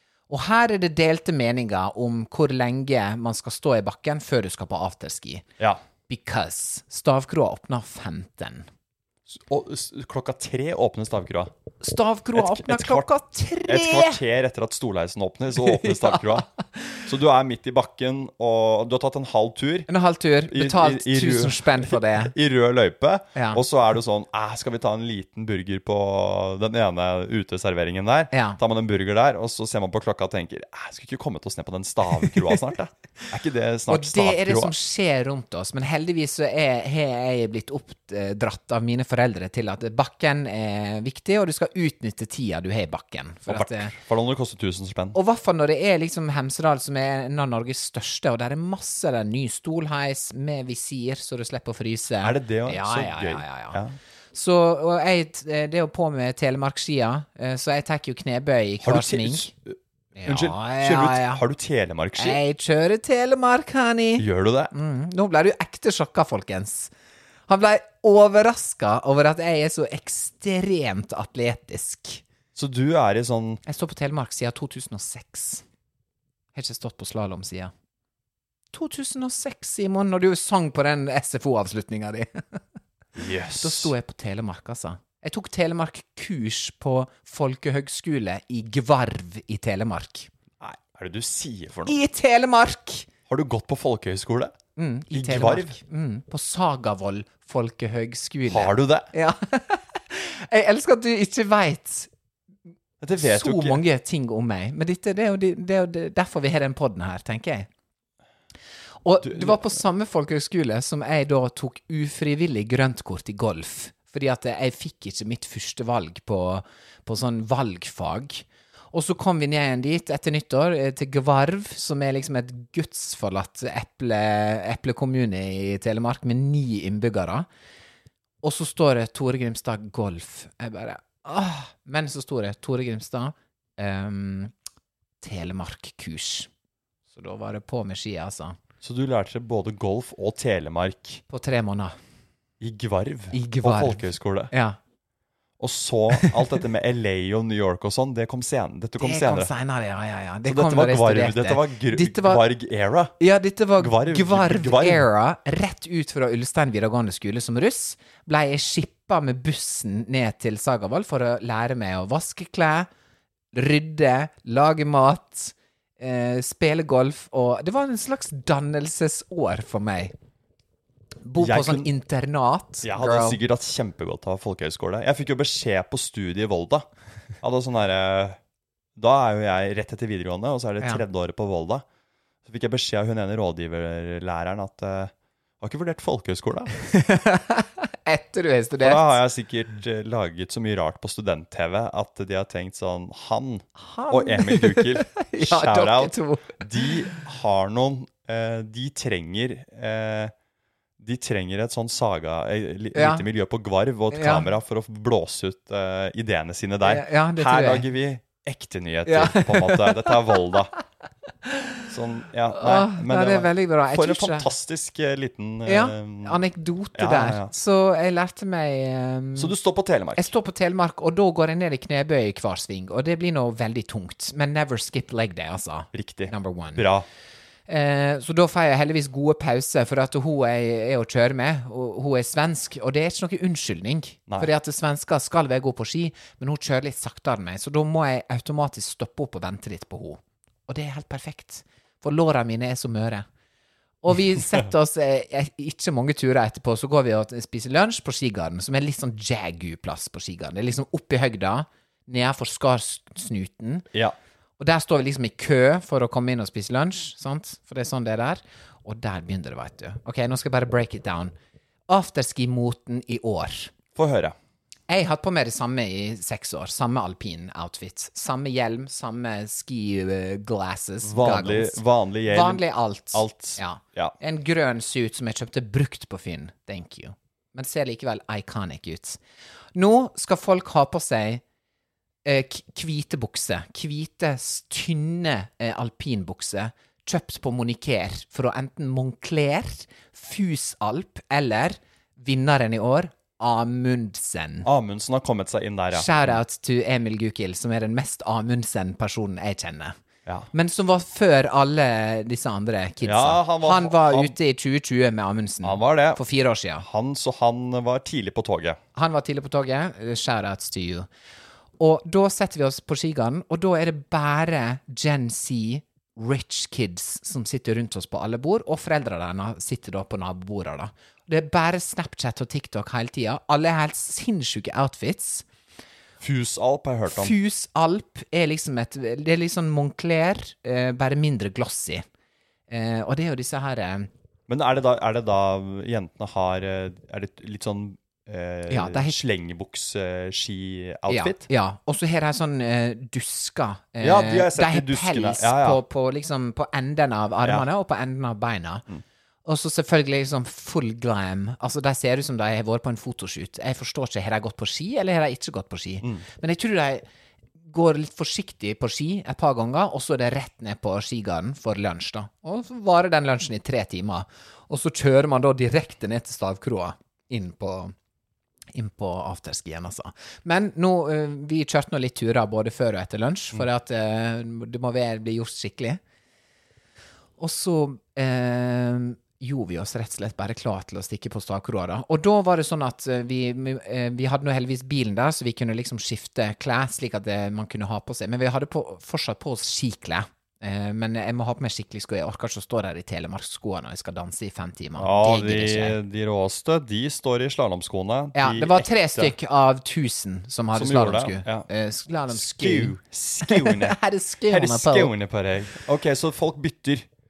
Og her er det delte meninger om hvor lenge man skal stå i bakken før du skal på afterski. ja. Because stavkroa åpner 15. S- Og s- klokka tre åpner stavkroa. Stavkroa Et- et åpner kvart- klokka Et tre! kvarter etter at Storleisen åpner, så åpner stavkroa. Så du er midt i bakken, og du har tatt en halv tur En halv tur. I- i- Betalt i rød- 1000 spenn for det. i rød løype, Ja. og så er det sånn "Æ, Skal vi ta en liten burger på den ene uteserveringen der? Ja. Tar man en burger der, og så ser man på klokka og tenker "Æ, Skulle ikke kommet oss ned på den stavkroa snart, da? Er ikke det Og snart det er det stavkroa? som skjer rundt oss. Men heldigvis så er, har jeg blitt oppdratt eh, av mine foreldre til at bakken er viktig, og du skal utnytte tida du har i bakken. For Og at, hvert fall når det koster 1000 spenn. og i hvert fall når det er liksom Hemsedal, som er en av Norges største, og der er masse der, ny stolheis med visir, så du slipper å fryse. Er det det òg? Ja, Så ja, gøy. Ja, ja, ja. Ja. Så og jeg, eh, det er jo på med telemarkskia, eh, så jeg tar jo knebøy i Har hver du te sving. Ja, Unnskyld, kjører ja, du, ja. har du telemarkski? Jeg kjører Telemark, honey. Gjør du det? Mm, nå ble du ekte sjokka, folkens. Han ble overraska over at jeg er så ekstremt atletisk. Så du er i sånn Jeg står på Telemark siden 2006. Jeg har ikke stått på slalåm siden. 2006, Simon, når du sang på den SFO-avslutninga di. Jøss. Da sto jeg på Telemark, altså. Jeg tok Telemark-kurs på folkehøgskole i Gvarv i Telemark. Nei, hva er det du sier for noe? I Telemark! Har du gått på folkehøyskole? Mm, I Telemark. Gvarv? Mm, på Sagavoll folkehøgskole. Har du det? Ja. jeg elsker at du ikke veit Dette vet så jo ikke. mange ting om meg. Men dette, det er jo, de- det er jo de- derfor vi har den podden her, tenker jeg. Og Du- det var på samme folkehøgskole som jeg da tok ufrivillig grøntkort i golf. Fordi at jeg fikk ikke mitt første valg på, på sånn valgfag. Og så kom vi ned igjen dit etter nyttår, eh, til Gvarv, som er liksom et gudsforlatt eple, eplekommune i Telemark med ni innbyggere. Og så står det Tore Grimstad golf. Jeg bare Åh! Men så sto det Tore Grimstad ehm, Telemark-kurs. Så da var det på med ski, altså. Så du lærte deg både golf og telemark På tre måneder. i Gvarv, I på Gvarv. folkehøyskole. Ja. Og så alt dette med LA og New York og sånn, det kom sen, dette kom det senere. kom seinere, ja, ja, ja. Det Så dette kom når var jeg Gvarv, studerte. dette var, gr Dette var- Gvarg-era. Ja, dette var Gvarv- Gvarv, Gvarv. Era, rett ut fra Ulstein videregående skole som russ. Blei jeg skippa med bussen ned til Sagavoll for å lære meg å vaske klær, rydde, lage mat, eh, spille golf og Det var en slags dannelsesår for meg. Bo Jeg på sånn kunne- internat, Jeg hadde girl. sikkert hatt kjempegodt av folkehøyskole. Jeg fikk jo beskjed på studiet i Volda. Jeg hadde sånn derre Da er jo jeg rett etter videregående, og så er det Ja. tredje året på Volda. Så fikk jeg beskjed av hun ene rådgiverlæreren at eh, har ikke vurdert folkehøyskole. Etter du har For da har studert. jeg sikkert eh, laget så mye rart på student-TV at de har tenkt sånn Han Han- og Emil Duker, Ja, dere shout-out. to. De har noen eh, De trenger eh, De trenger et sånn saga eh, li- Lite Ja. miljø på Gvarv og et Ja. kamera for å blåse ut eh, ideene sine der. Ja, ja, det tror Her jeg. lager vi ekte nyheter, Ja. på en måte. Dette er Volda. Sånn, ja, nei, Åh, men nei, det er veldig bra. Jeg For tror en ikke det. fantastisk eh, liten eh, Ja, anekdote ja, ja, der. ja. Så jeg lærte meg ehm, Så du står på Telemark. Jeg står på Telemark, og da går jeg ned i knebøy i hver sving. Og det blir nå veldig tungt. Men never skip leg day, altså. Riktig. Number one. Bra. Eh, så da får jeg heldigvis gode pauser, for at hun jeg er å kjøre med, og hun er svensk. Og det er ikke noen unnskyldning, Nei. Fordi at svensker skal være gode på ski, men hun kjører litt saktere enn meg. Så da må jeg automatisk stoppe opp og vente litt på henne. Og det er helt perfekt, for låra mine er så møre. Og vi setter oss eh, eh, ikke mange turer etterpå, så går vi og spiser lunsj på Skigarden, som er litt sånn jagu-plass på Skigarden. Det er liksom oppi høgda, nedenfor Skarsnuten. Ja. Og der står vi liksom i kø for å komme inn og spise lunsj, sant? For det er sånn det er der. Og der begynner det, veit du. Ok, nå skal jeg bare break it down. Afterski-moten i år. Få høre. Jeg har hatt på meg det samme i seks år. Samme alpin outfit. Samme hjelm, samme ski eh, glasses. Vanlig, goggles. vanlig hjelm. Vanlig alt. Alt. Ja. Ja. En grønn suit som jeg kjøpte brukt på Finn. Thank you. Men ser likevel iconic ut. Nå skal folk ha på seg eh, k- hvite bukser. Hvite, s- tynne eh, alpinbukser. Kjøpt på Moniker fra enten Moncler, Fusalp eller vinneren i år, Amundsen. Amundsen har kommet seg inn der, ja. Shout-out to Emil Gukild, som er den mest Amundsen-personen jeg kjenner. Ja. Men som var før alle disse andre kidsa. Ja, han han var- var, han- ute i 2020 med Amundsen. Han var det. For fire år siden. Han, så han var tidlig på toget. Han var tidlig på toget. Shout-outs to you. Og da setter vi oss på skigarden, og da er det bare Gen Z, rich kids, som sitter rundt oss på alle bord, og foreldrene deres sitter da på nabobordene. da. Det er bare Snapchat og TikTok hele tida. Alle har helt sinnssyke outfits. Fusalp har jeg hørt om. Fusalp er liksom et Det er liksom Moncler, eh, bare mindre glossy. Eh, og det er jo disse her eh, Men er det da, er det da jentene har eh, Er det litt sånn eh, Ja, det er helt- slengbuks-ski-outfit? Ja, ja. Og så har de sånn eh, dusker. eh, Ja, de har jeg sett, de De har duskene. pels Ja, ja. På, på, liksom, på enden av armene og på enden av beina. Mm. Og så selvfølgelig liksom full glam. Altså, De ser ut som de har vært på en fotoshoot. Jeg forstår ikke, Har de gått på ski, eller har de ikke gått på ski? Mm. Men jeg tror de går litt forsiktig på ski et par ganger, og så er det rett ned på skigarden for lunsj. da. Og så varer den lunsjen i tre timer. Og så kjører man da direkte ned til stavkroa, inn på inn på afterskien, altså. Men nå, eh, vi kjørte nå litt turer både før og etter lunsj, for at eh, det må være, bli gjort skikkelig. Og så eh, gjorde vi oss rett og slett bare klar til å stikke på stakroa. da. Og da var det sånn at eh, vi, vi, eh, vi hadde nå heldigvis bilen der, så vi kunne liksom skifte klær slik at eh, man kunne ha på seg. Men vi hadde på, fortsatt på oss skiklær. Eh, Men jeg må ha på meg skikkelig sko. Jeg orker ikke å stå der i telemarksskoene når jeg skal danse i fem timer. Ja, det gidder ikke jeg. de, de råeste, de står i slalåmskoene. Ja, De det var tre ekte stykk av tusen som hadde Som gjorde det, slalåmsku. ja. Eh, Slalåmsku. Sku. Skoene. Hadde Her skoene er på. skoene på deg. Ok, så folk bytter.